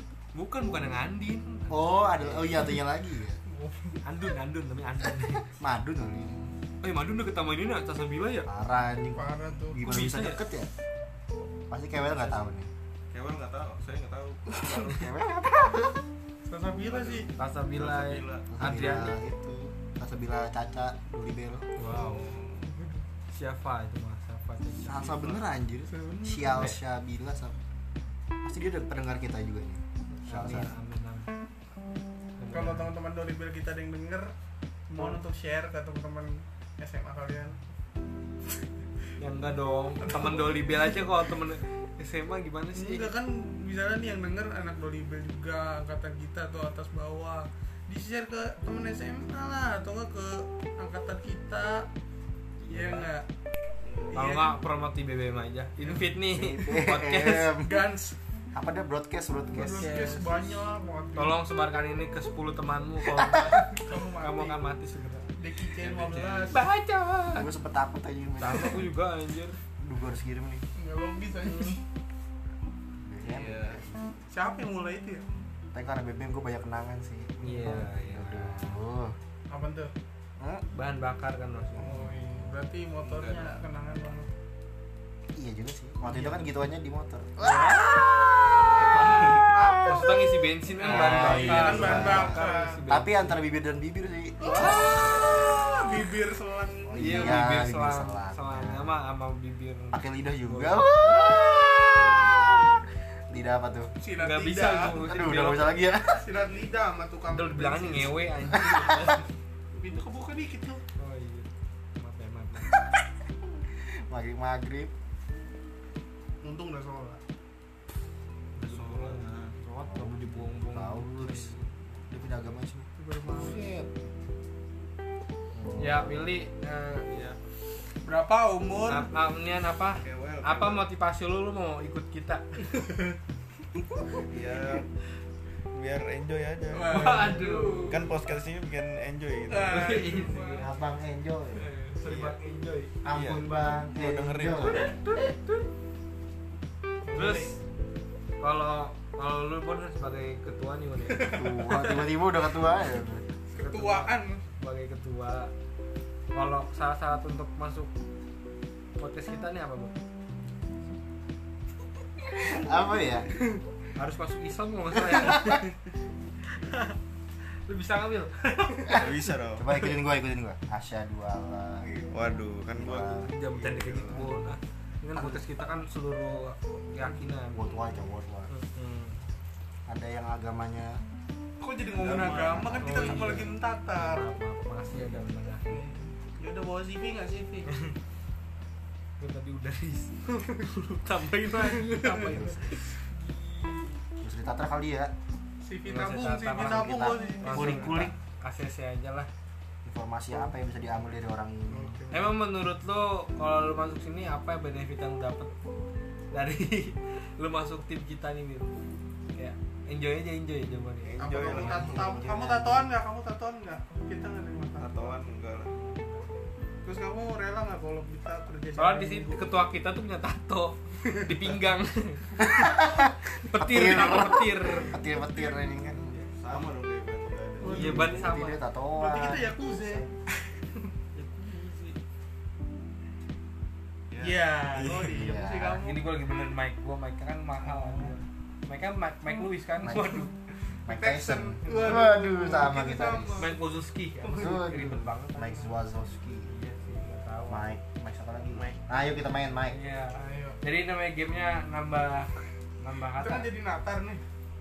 bukan bukan yang Andin oh ada oh iya satunya lagi ya Andun Andun tapi Andun madu kali eh Madun udah ke Taman ini Salsabila ya parah anjing parah tuh gimana bisa Bisa ya? deket ya pasti kewel nggak tahu nih Kewel nggak tahu, saya nggak tahu. Baru kewel Salsabila sih Salsabila Salsabila. Adrian Salsabila itu Salsabila Caca Duli Bel wow siapa itu mah siapa itu Salsa bener anjir Sial Syabila sama Pasti dia udah pendengar kita juga nih Salsa Amin, amin, amin. kalau teman-teman Doribel kita ada yang denger mohon untuk share ke teman-teman SMA kalian ya enggak dong temen Dolly Bell aja kalau temen SMA gimana sih enggak kan misalnya nih yang denger anak Doribel juga angkatan kita atau atas bawah di share ke temen SMA lah atau enggak ke angkatan kita iya enggak kalau Iya. nggak promosi BBM aja infit nih BBM. podcast Gans Apa dia broadcast broadcast podcast banyak banget tolong sebarkan ini ke 10 temanmu kalau nggak, kamu mati kamu akan mati segera Deki C15 baca Gue sempet takut aja sama aku juga anjir Duh gue harus kirim nih nggak logis aja Iya. siapa yang mulai itu ya Tapi karena BBM gue banyak kenangan sih iya iya Aduh Hmm? apa tuh Hah? bahan bakar kan maksudnya oh, iya. berarti motornya kenangan banget Iya juga sih Waktu itu kan gituannya di motor Iya. maksudnya ngisi bensin kan bahan Oh, bakar iya, kan bahan bakar. ngisi bensin. Tapi antara bibir dan bibir sih Ah, bibir selang Oh, iya iya, bibir bibir selang selang. Nah, selang Iya, sama sama bibir Pakai lidah juga Lidah apa tuh? silat nggak bisa lidah gue Aduh udah gak bisa lagi ya silat lidah sama tukang Udah bilangnya bensin. ngewe anjir pintu kebuka dikit tuh Oh iya. Maaf ya, maaf. Maghrib-maghrib untung udah sholat Sholat, sholat nggak perlu dibuang-buang. Tahu lu, Riz. Dia punya agama sih Itu baru mau. Ya, pilih eh, Iya. berapa umur ap- ap- nian apa? Kewel. Apa motivasi lu lu mau ikut kita? Iya. Biar enjoy aja. Waduh. Kan podcast ini bikin enjoy gitu. Ah, Iya. Abang enjoy Sering Iya. banget enjoy. Ampun Iya. bang Gua dengerin enjoy. tuh. Terus kalau kalau lu pun sebagai ketua nih Bun, ya. Tua, tiba-tiba udah ketua ya ketuaan sebagai ketua. Kalau syarat-syarat untuk masuk podcast kita nih apa, Bu? Apa ya? Harus masuk Islam kalau nggak salah ya. lu bisa ngambil? Nggak bisa dong. Coba ikutin gua, ikutin gua Asyhadu Allah Waduh, kan gua iya. Jangan bercanda kayak gitu, Bu. Nah, ini kan podcast kita kan seluruh keyakinan. Worldwide ya, worldwide Hmm. Ada yang agamanya kok jadi ngomongin agama kan kita Oh, semua iya. lagi mentatar Maaf, maaf, makasih ya udah mendengarkan. Dia udah bawa CV nggak CV? Gue tadi udah ris. Lu tambahin lagi, tambahin. Terus ditata kali ya CV Nggak tabung, usah CV tata, tabung kita- gua CV. Langsung Kulik-kulik. kita ACC aja lah. Informasi apa yang bisa diambil dari orang ini Emang menurut lo kalau lo masuk sini apa benefit yang lo dapet dari lo masuk tim kita nih? Mir? Ya, enjoy aja enjoy jawabannya. Apa Enjoy kamu lah. tat- tab- kamu tatoan nggak? Kamu tatoan nggak? Kita nggak nerima tatoan. tatoan enggak lah. Terus kamu rela nggak kalau kita kerja Soalnya sama di sini ibu? ketua kita tuh punya tato di pinggang. petir, tato petir. Petir-petir ini kan Sama dong kayak gitu. Iya, ban Berarti sama. dia tatoan Berarti kita yakuza. Iya, lo di Iya. yakuza kamu. Ini gue lagi bener mic gue, mic kan mahal. Mic kan mic, mic Lewis kan. Mic- Waduh. Mike Tyson Waduh. Waduh, sama kita Sama. Mike Wazowski ya. Waduh. Ribet banget. Mike Wazowski Iya sih, nggak tahu. Mike, Mike siapa lagi? Mike. Ayo kita main Mike Iya. Ayo. Jadi namanya gamenya nambah nambah Kita kata. kan jadi natar nih.